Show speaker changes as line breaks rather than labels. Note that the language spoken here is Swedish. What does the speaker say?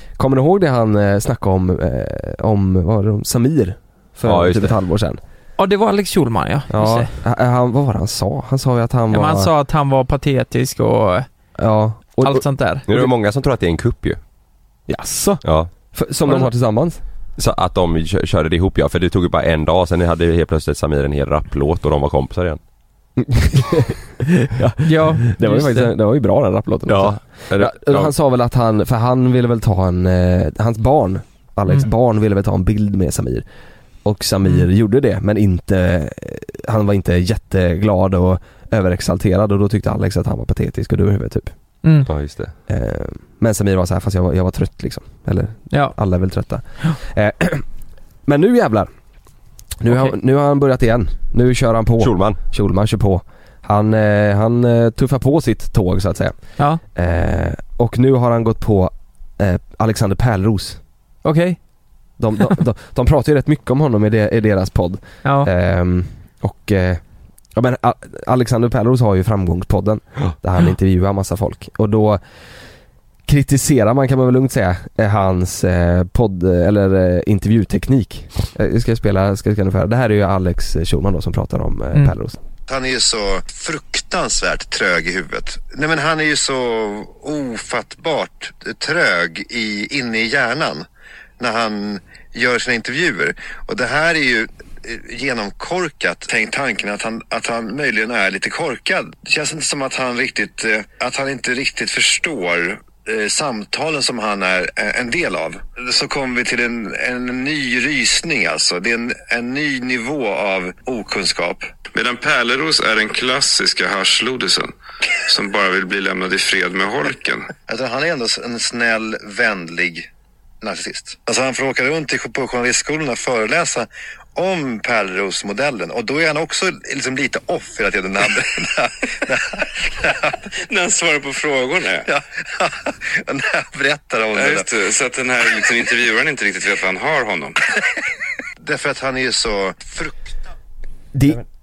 Kommer du ihåg det han eh, snackade om, eh, om, vad var det, om Samir? För
Ja, just
typ
det.
ett halvår sedan.
Ja det var Alex Schulman ja. Just
Ja,
det.
han- han, vad var det han sa? Han sa ju att han
ja men
var...
han sa att han var patetisk och, eh,
Ja. Och,
allt sånt där.
Nu är det många som tror att det är en kupp ju.
Jaså?
Ja.
För, som
Var
de
det
har tillsammans?
Så att de kö- körde det ihop ja, för det tog ju bara en dag sen hade ju helt plötsligt Samir en hel rapplåt och de var kompisar igen.
Ja,
Det var, ju
just
faktiskt, det. var ju bra den rapplåten också.
Eller,
Ja,
ja.
Han sa väl att han, för han ville väl ta en, eh, hans barn, Alex
Mm.
barn ville väl ta en bild med Samir. Och Samir
Mm.
gjorde det men inte, eh, han var inte jätteglad och överexalterad och då tyckte Alex att han var patetisk och dum i huvudet typ.
Mm.
ja just det.
Eh, Men Samir var så här, fast jag var, jag var trött liksom. Eller
Ja.
alla är väl trötta. Eh, Men nu jävlar. Nu, har,
Okej.
nu har han börjat igen. Nu kör han på.
Schulman.
Schulman kör på. Han, eh, han eh, tuffar på sitt tåg så att säga.
Ja.
Eh, och nu har han gått på eh, Alexander Pärlros.
Okej.
De, de, de, de pratar ju rätt mycket om honom i, de, i deras podd.
Ja.
Ehm, och eh, ja, men, A- Alexander Pärlros har ju framgångspodden
Ja.
där han intervjuar massa folk och då kritiserar man kan man väl lugnt säga eh, hans eh, podd eller eh, intervjuteknik. Eh, ska jag spela, ska jag ska jag ungefär. Det här är ju Alex Schulman då som pratar om eh,
Mm.
Pärlros.
Han är ju så fruktansvärt trög i huvudet. Nej, men han är ju så ofattbart trög i, inne i hjärnan när han gör sina intervjuer. Och det här är ju eh, genomkorkat. Tänk tanken att han, att han möjligen är lite korkad. Det känns inte som att han riktigt, eh, att han inte riktigt förstår eh, samtalen som han är eh, en del av. Så kommer vi till en, en ny rysning alltså. Det är en, en ny nivå av okunskap.
Medan Pärleros är den klassiska haschlodisen som bara vill bli lämnad i fred med holken.
Alltså, han är ändå en snäll, vänlig narcissist. Alltså, han får åka runt i- på journalistskolorna och föreläsa om Pärleros-modellen och då är han också liksom lite off hela tiden när han, när, när,
När han svarar på frågorna.
när, när han berättar om
Ja,
det. där.
just det. Så att den här liksom, intervjuaren inte riktigt vet vad han har honom.
Därför att han är ju så frukt...
Det,